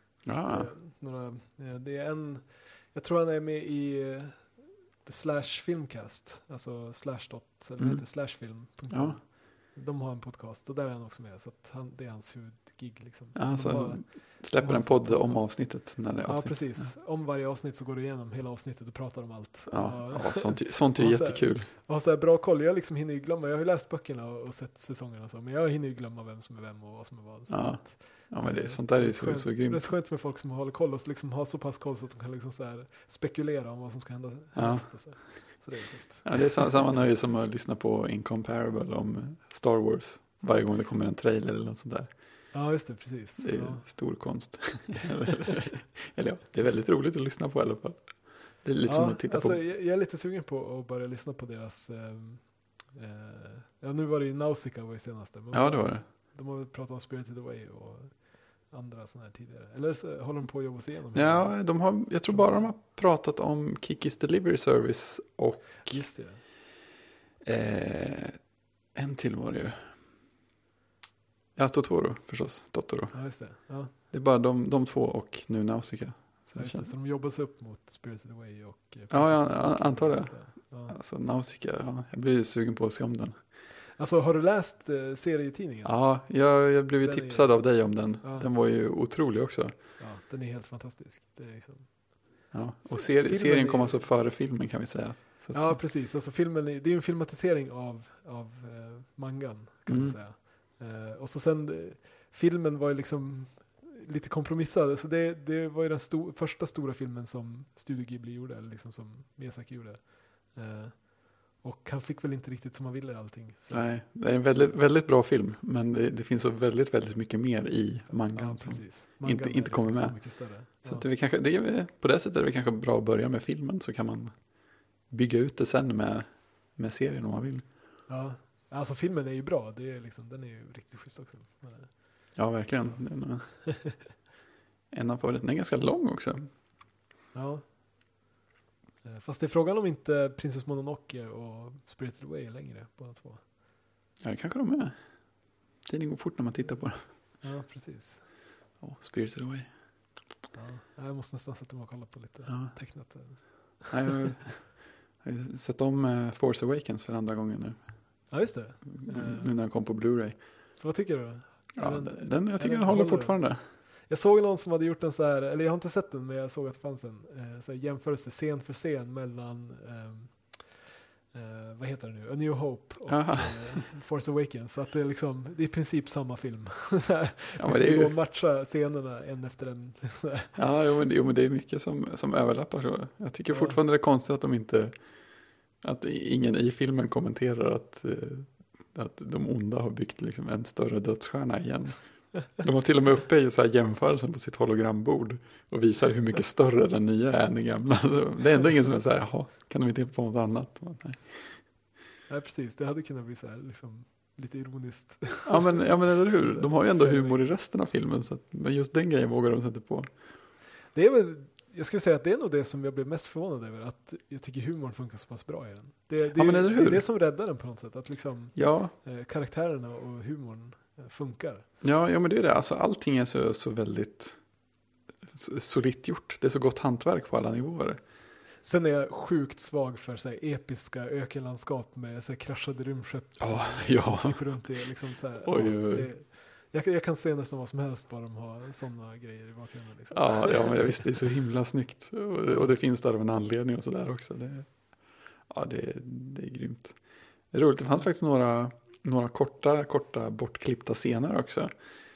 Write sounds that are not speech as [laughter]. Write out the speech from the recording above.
Ja, Eh, Några, eh, det är en, jag tror han är med i eh, The Slash Filmcast, alltså Slashdot, eller vad Mm. heter Slashfilm.com. Ja. De har en podcast och där är han också med. Så att han, det är hans huvudgig. Liksom. Ja, alltså, så De har- han släpper en podd om avsnittet när det är ja, avsnitt. precis. Om varje avsnitt så går du igenom hela avsnittet och pratar om allt. Ja, Och- ja sånt, sånt är [laughs] ju Och så här- jättekul. Jag har så här bra koll, jag liksom hinner ju glömma, jag har ju läst böckerna och, och sett säsongerna och så, men jag hinner ju glömma vem som är vem och vad som är vad. Ja, Så att, Ja, men det, eh, sånt där är ju rätt så, skönt- så grymt. Rätt skönt med folk som håller koll och liksom har så pass koll så att de kan liksom så här spekulera om vad som ska hända Ja. härnäst. och Så, här. så det är schysst. Ja, det är sa- samma nöje som att lyssna på Incomparable om Star Wars. Varje gång det kommer en trailer eller något sånt där. Ja, just det, precis. Det är ju Ja. stor konst. [laughs] eller, eller ja, det är väldigt roligt att lyssna på i alla fall. Det är lite som Ja, att titta alltså, på. jag, jag är lite sugen på att börja lyssna på deras, ehm, eh, ja nu var det ju Nausicaa var ju senaste, men Ja, det var det. de har väl pratat om Spirited Away och andra sådana här tidigare. Eller så håller de på att jobba sig igenom. hela- Ja, de har, jag tror bara de har pratat om Kikis Delivery Service och Just det. eh, en till var det ju. Ja, Totoro förstås. Totoro. Ja, just det. Ja, Det är bara de, de två och nu Nausicaa. Så ja, det just det. känns, Så de jobbar sig upp mot Spirited Away och... eh, Ja, jag Princess an- Bride. antar det. Just Ja. alltså Nausicaa, ja, jag blir ju sugen på att se om den. Alltså, har du läst eh, serietidningen? Ja, jag, jag blev ju Den är- tipsad av dig om den. Ja. Den var ju otrolig också. Ja, den är helt fantastisk. Det är liksom... Ja. Och seri Filmen serien är- kom alltså före filmen kan vi säga. Så att, Ja, precis. Alltså, filmen är, det är ju en filmatisering av, av eh, mangan, kan man Mm. säga. Eh, och så sen, eh, filmen var ju liksom lite kompromissad. Så det, det var ju den sto- första stora filmen som Studio Ghibli gjorde, eller liksom som Miyazaki gjorde. Eh, och han fick väl inte riktigt som han ville allting. Så, Nej, det är en väldigt, väldigt bra film, men det, det finns så väldigt, väldigt mycket mer i mangan. ja, som, precis. inte- är inte kommer liksom Så med. mycket större. så Ja. att det är väl kanske, det är, väl- på det sättet är det kanske bra att börja med filmen så kan man bygga ut det sen med, med serien om man vill. Ja, alltså filmen är ju bra. Det är liksom, den är ju riktigt schysst också. Men, eh, Ja, verkligen. Det är nog- [laughs] en av favoriterna. Den är ganska lång också. ja. Eh, Fast det är frågan om inte Princess Mononoke och Spirited Away är längre båda två. Ja, det kanske de är. Tiden går fort när man tittar på den. Ja, precis. Oh, Spirited Away. Ja. Jag måste nästan sätta mig och kolla på lite Ja. tecknat. där. Nej, jag har- jag har sett om eh, Force Awakens för andra gången nu. Ja, just det. Nu när den kom på Blu-ray. Så vad tycker du? då? Ja, Är den- den, den, Mm. jag tycker den den håller håller. fortfarande. Jag såg någon som hade gjort en så här, eller jag har inte sett den, men jag såg att det fanns en eh, så här jämförelse scen för scen mellan ehm, eh, vad heter det nu? A New Hope och Aha. eh, Force Awakens. Så att det är liksom, det är i princip samma film. Så Ja, Vi men ska det är gå och ju, matcha scenerna en efter en. ja, jo, men, det- jo, men det är mycket som, som överlappar. Så. Jag tycker Ja. fortfarande det är konstigt att de inte, att i- ingen i filmen kommenterar att, eh, att de onda har byggt liksom en större dödsstjärna igen. De har till och med uppe i så här jämförelsen på sitt hologrambord och visar hur mycket större den nya är än den gamla. Det är ändå ingen som är så här, jaha, kan de inte hitta på något annat? Men, nej. Nej, precis. Det hade kunnat bli så här, liksom, lite ironiskt. Ja men, ja men eller hur, de har ju ändå humor i resten av filmen så att, men just den grejen vågar de sig inte på. Det är väl, jag skulle säga att det är nog det som jag blev mest förvånad över, att jag tycker humorn funkar så pass bra i den. Det, det, är Ja, men ju- eller det hur? är det som räddar den på något sätt, att liksom Ja, eh, karaktärerna och humorn eh, funkar. ja, ja men det är det, alltså allting är så, så väldigt s- solitt gjort, det är så gott hantverk på alla nivåer. Sen är jag sjukt svag för så här, episka ökenlandskap med så här, kraschade rymdskepp som Ja, ja. kryper runt i. Liksom, så här, [laughs] Oj, ja, oj, oj. Det, jag, kan- jag kan se nästan vad som helst bara de har sådana grejer i bakgrunden. Liksom. Ja, ja men visst, det är så himla snyggt och, det- och det finns där av en anledning och sådär också. Det, ja, det, det är grymt. Det är roligt, det fanns faktiskt några, några korta, korta bortklippta scener också.